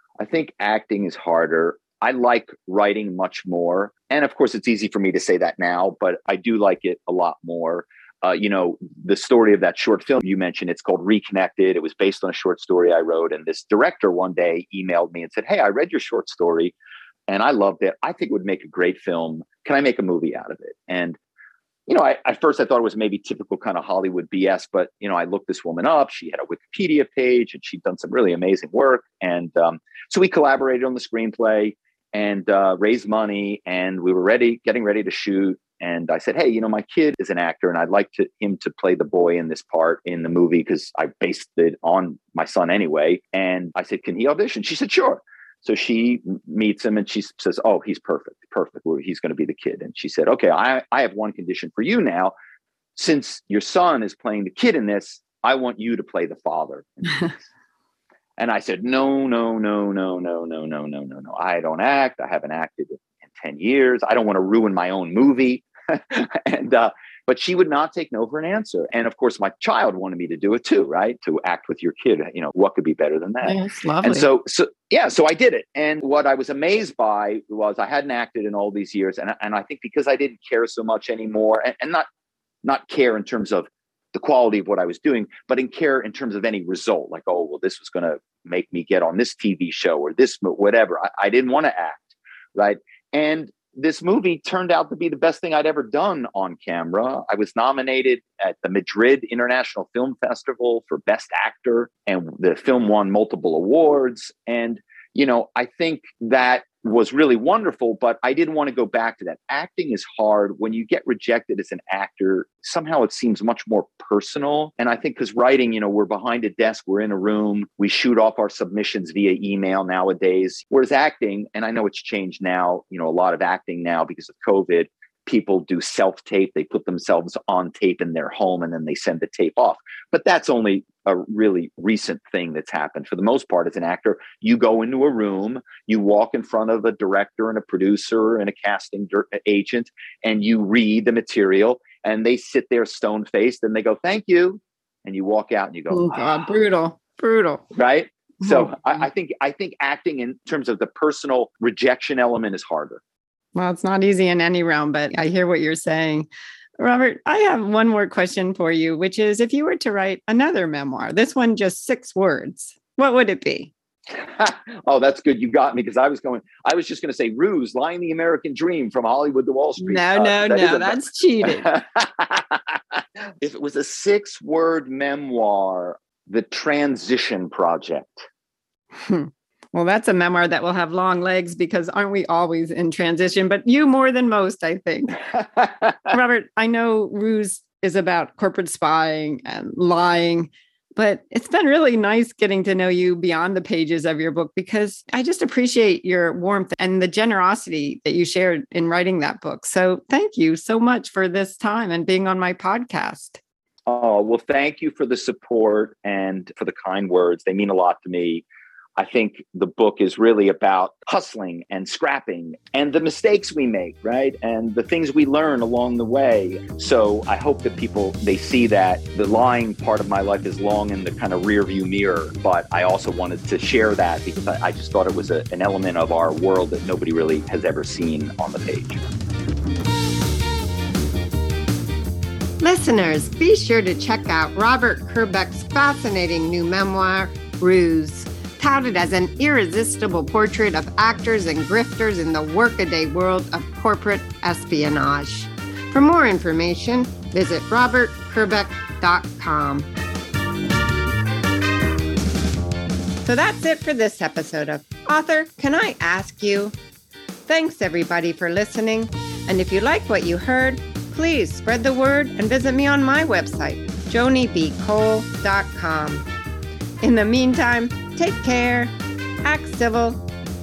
I think acting is harder. I like writing much more. And of course, it's easy for me to say that now, but I do like it a lot more. Uh, you know, the story of that short film you mentioned, it's called Reconnected. It was based on a short story I wrote. And this director one day emailed me and said, Hey, I read your short story and I loved it. I think it would make a great film. Can I make a movie out of it? And you know, I, at first I thought it was maybe typical kind of Hollywood BS, but you know, I looked this woman up. She had a Wikipedia page, and she'd done some really amazing work. And um, so we collaborated on the screenplay and uh, raised money, and we were ready, getting ready to shoot. And I said, "Hey, you know, my kid is an actor, and I'd like to, him to play the boy in this part in the movie because I based it on my son anyway." And I said, "Can he audition?" She said, "Sure." So she meets him and she says, Oh, he's perfect, perfect. He's going to be the kid. And she said, Okay, I, I have one condition for you now. Since your son is playing the kid in this, I want you to play the father. and I said, No, no, no, no, no, no, no, no, no, no. I don't act. I haven't acted in 10 years. I don't want to ruin my own movie. and uh, but she would not take no for an answer. And of course, my child wanted me to do it too, right? To act with your kid. You know, what could be better than that? Yes, lovely. And so, so yeah, so I did it. And what I was amazed by was I hadn't acted in all these years, and and I think because I didn't care so much anymore, and, and not not care in terms of the quality of what I was doing, but in care in terms of any result, like, oh, well, this was going to make me get on this TV show or this, whatever. I, I didn't want to act, right? And this movie turned out to be the best thing I'd ever done on camera. I was nominated at the Madrid International Film Festival for Best Actor, and the film won multiple awards. And, you know, I think that was really wonderful, but I didn't want to go back to that. Acting is hard. When you get rejected as an actor, somehow it seems much more personal. And I think because writing, you know, we're behind a desk, we're in a room, we shoot off our submissions via email nowadays. Whereas acting, and I know it's changed now, you know, a lot of acting now because of COVID, people do self tape. They put themselves on tape in their home and then they send the tape off. But that's only a really recent thing that's happened. For the most part, as an actor, you go into a room, you walk in front of a director and a producer and a casting agent, and you read the material, and they sit there stone faced and they go, Thank you. And you walk out and you go, Oh, God, brutal, brutal. Right. So mm-hmm. I, I think I think acting in terms of the personal rejection element is harder. Well, it's not easy in any realm, but I hear what you're saying. Robert, I have one more question for you, which is if you were to write another memoir, this one just six words, what would it be? oh, that's good. You got me because I was going, I was just going to say ruse, lying the American dream from Hollywood to Wall Street. No, uh, no, that no, that's cheating. if it was a six word memoir, The Transition Project. Hmm. Well, that's a memoir that will have long legs because aren't we always in transition? But you more than most, I think. Robert, I know Ruse is about corporate spying and lying, but it's been really nice getting to know you beyond the pages of your book because I just appreciate your warmth and the generosity that you shared in writing that book. So thank you so much for this time and being on my podcast. Oh, well, thank you for the support and for the kind words. They mean a lot to me. I think the book is really about hustling and scrapping and the mistakes we make, right? And the things we learn along the way. So I hope that people they see that the lying part of my life is long in the kind of rear view mirror, but I also wanted to share that because I, just thought it was a, an element of our world that nobody really has ever seen on the page. Listeners, be sure to check out Robert Kerbeck's fascinating new memoir, Ruse touted as an irresistible portrait of actors and grifters in the workaday world of corporate espionage. For more information, visit robertkerbeck.com. So that's it for this episode of Author Can I Ask You? Thanks everybody for listening. And if you like what you heard, please spread the word and visit me on my website, jonibcole.com. In the meantime, Take care, act civil,